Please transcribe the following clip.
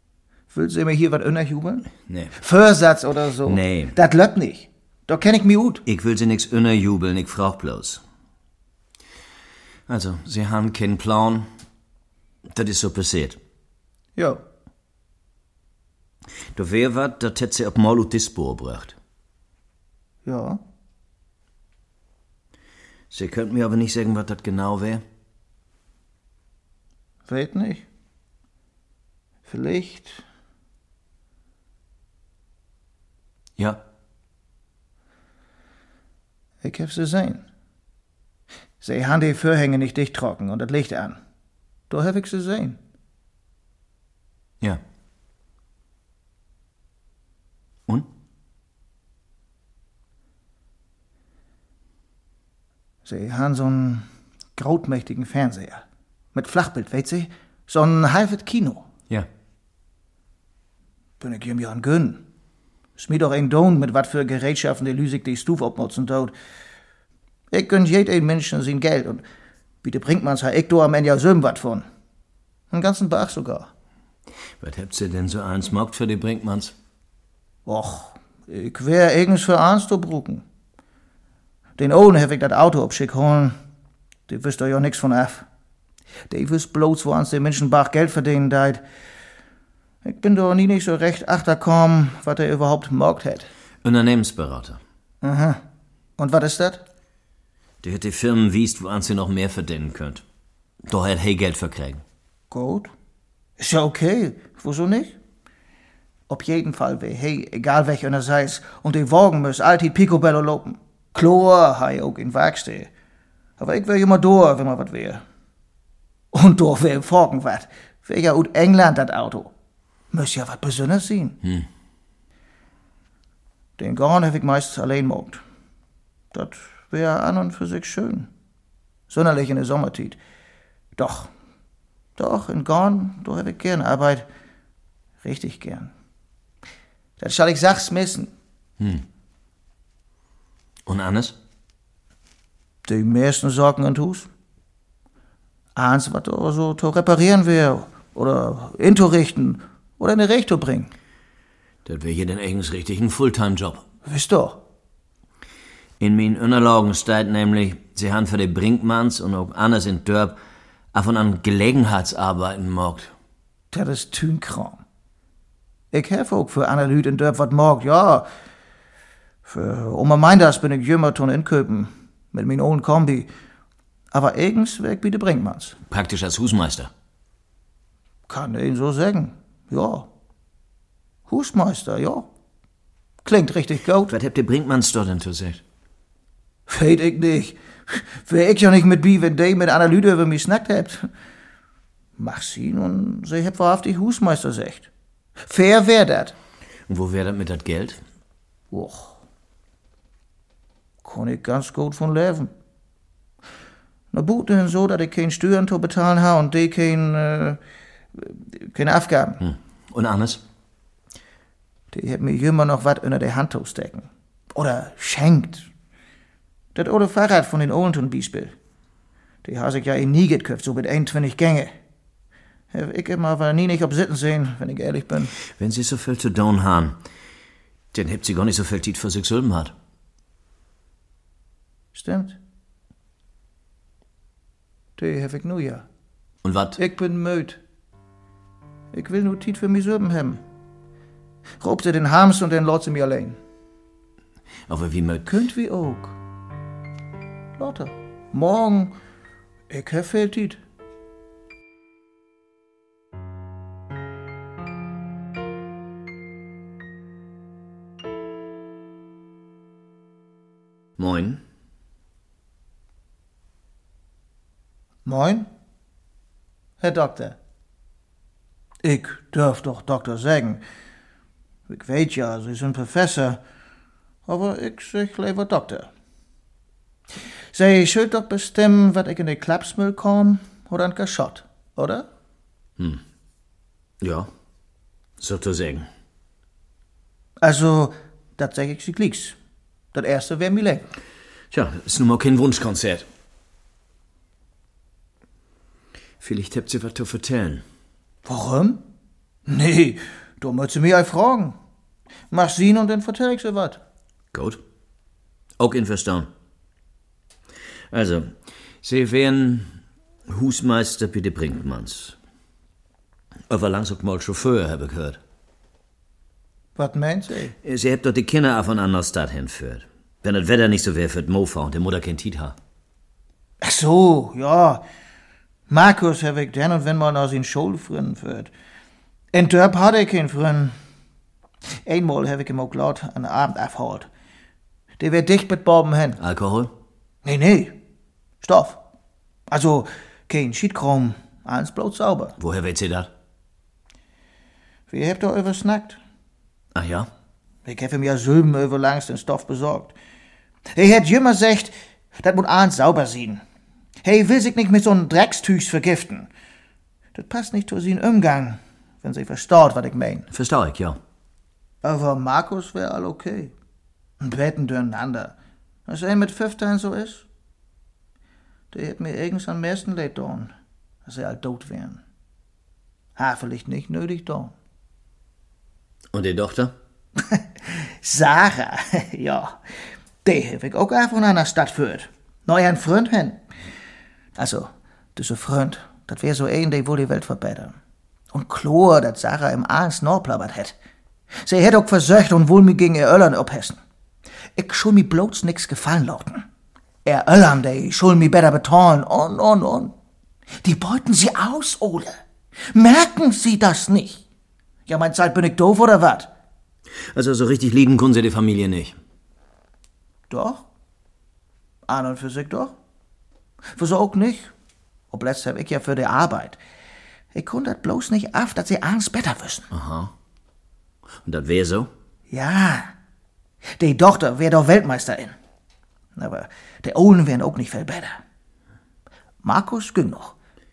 Willst du mir hier was unterjubeln? Nee. Vorsatz oder so? Nee. Das löppt nicht. Da kenn ich mich gut. Ich will sie nix jubeln, ich frag bloß. Also, sie haben keinen Plan. Das ist so passiert. Ja. Da wär wat, das hätt sie ab die Spur gebracht. Ja. Sie könnt mir aber nicht sagen, was das genau wär. Weet nicht. Vielleicht. Ja. Ich hab sie sehen. Sie haben die Vorhänge nicht dicht trocken und das Licht an. Da hab ich sie sehen. Ja. Und? Sie haben so einen grautmächtigen Fernseher. Mit Flachbild, weißt Sie? So ein halbes Kino. Ja. Bin ich ihm ja an gönnen. Ist mir doch ein Don, mit wat für Gerätschaften der Lüsig die Stuf abnutzen tut. Ich gönn jeden Menschen sein Geld und bitte bringt man's ich do am Ende ja söm wat von. Einen ganzen Bach sogar. Was habt ihr denn so eins mockt für die Brinkmanns? Och, ich wär eigens für eins zu brucken. Den Ohren hab ich dat Auto abschick holen. Die wisst doch ja nix von af. Die wisst bloß, wo ans den Menschen Bach Geld verdienen deit. Ich bin doch nie nicht so recht achterkommen, wat er überhaupt mockt hat. Unternehmensberater. Aha. Und was ist das? Der hat die Firmen wiest, wo ans ihr noch mehr verdienen könnt. Doch hat hey Geld verkriegen. Gut. Ist ja okay. Wieso nicht? Auf jeden Fall wär hey, egal welcher einer sei's, und die Wagen müssen altid Picobello lopen. Chlor hei auch in Werkstätte. Aber ich wär immer da, wenn mal wat wär. Und doch wär Forken wat. Wär ja ut England dat Auto. Muss ja wat Besonderes sein. Hm. Den Gorn hab ich meist allein mogt. Dat wär an und für sich schön. Sonderlich in der Sommertit. Doch, doch, in Gorn, da hab ich gern Arbeit. Richtig gern. Das soll ich sachs missen. Hm. Und Annes? Die meisten Sorgen und Hus. Eins, was so zu reparieren wäre, oder intorichten, oder in die Richtung bringen. Das wäre hier denn eigens richtig ein Fulltime-Job. Wisst doch. In min Unterlagen steht nämlich, sie haben für die Brinkmanns und auch anders in Dörp af und an Gelegenheitsarbeiten mogt. Das ist Tünkram. Ich helfe auch für andere Leute in Dörp wat mogt, ja. Für Oma Meinders bin ich jümmer tun in Köpen, mit min own Kombi. Aber eigens weg wie de Brinkmanns. Praktisch als Husmeister. Kann ich so sagen, ja. Husmeister, ja. Klingt richtig gut. Was habt ihr Brinkmanns dort denn zu sagen? Weet ich nicht. Wär ich ja nicht mit bi, wenn de mit einer Lüde über mich snackt hebt. Mach sie nun, sie hebt wahrhaftig Husmeister secht. Fair wär dat. Und wo wär dat mit dat Geld? Och. Kann ich ganz gut von leben. Na buten so, dass ich kein Steuern zu bezahlen ha und de kein, äh, keine Aufgaben. Hm. Und Annes? Die hat mir immer noch wat unter der Hand zu stecken. Oder schenkt. Dat oude Fahrrad von den Olenten Biespel. Die has ich ja in nie geköpft, so mit 21 Gänge. Ich hab aber nie nicht auf Sitten sehen, wenn ich ehrlich bin. Wenn Sie so viel zu tun haben, dann habt Sie gar nicht so viel Zeit für sich selber hat. Stimmt. Die hab ich nu ja. Und wat? Ich bin müd. Ich will nur Tiet für mich selber haben. Raub sie den Hams und dann lot sie mir allein. Aber wie müd? Könnt wie auch. Lotte, morgen, ich hab viel Tiet. Moin. Moin, Herr Doktor. Ich dürf doch Doktor sagen. Ich weet ja, Sie sind Professor, aber ich sag lieber Doktor. Sie schuld doch bestimmen, wat ich in den Klapsmüll komm oder ein Geschott, oder? Hm. Ja, so zu sagen. Also, dat sag ich Sie glicks. Das erste wär mir Leben. Tja, ist nun mal kein Wunschkonzert. Vielleicht habt ihr was zu vertellen. Warum? Nee, du musst mich auch fragen. Mach sie und dann vertell ich sie was. Gut. Auch in Verstehen. Also, Sie wären Husmeister de Brinkmanns. Aber langs auch mal Chauffeur, habe ich gehört. Was meint Sie? Sie habt doch die Kinder auf eine andere Stadt hinführt. Wenn das Wetter nicht so wäre die Mofa und die Mutter kein Tiet hat. Ach so, ja. Markus hab ich denn und wenn man aus in Schulfrien führt. In Dörp hatte ich keinen Frien. Einmal hab ich ihm auch laut einen Abend abgeholt. Der wär dicht mit Borben hin. Alkohol? Nee, nee. Stoff. Also, kein Schiedkram, alles bloß sauber. Woher weht Sie das? Wie habt ihr übersnackt? Ach ja? Ich hab ihm ja Sülben überlangs den Stoff besorgt. Er hat jümmer gesagt, dat muss eins sauber sehen. Hey, will sich nicht mit so'n Dreckstüchs vergiften. Das passt nicht zu seinen Umgang, wenn sie verstaut, was ich mein. Verstau ich, ja. Aber Markus wär all okay. Und beten durcheinander. Was er mit 15 so ist. Der hätt mir eigens am meisten leid tun, dass er all tot wären. Ha, vielleicht nicht nötig tun. Und die Tochter? Sarah, ja. Die hab ich auch einfach von einer Stadt führt. Neu ein Freund hin. Also, diese Freund, das wär so ein, der wohl die Welt verbessern. Und Chlor, dat Sarah im Aans norplappert hätt. Sie hätt auch versöcht und wohl mir gegen ihr Öllern abhessen. Ich schul mi bloß nix gefallen lauten. Er Öllern, der schul mi besser bezahlen und, und, und. Die beuten sie aus, Ole. Merken sie das nicht? Ja, mein Zeit bin ich doof oder wat? Also so richtig lieben können Sie die Familie nicht. Doch. An und für sich doch. Wieso auch nicht? Ob letzt hab ich ja für die Arbeit. Ich konnte bloß nicht af, dass sie abends besser wissen. Aha. Und das wär so? Ja. Die Tochter wär doch Weltmeisterin. Aber die Ohlen wären auch nicht viel besser. Markus ging noch.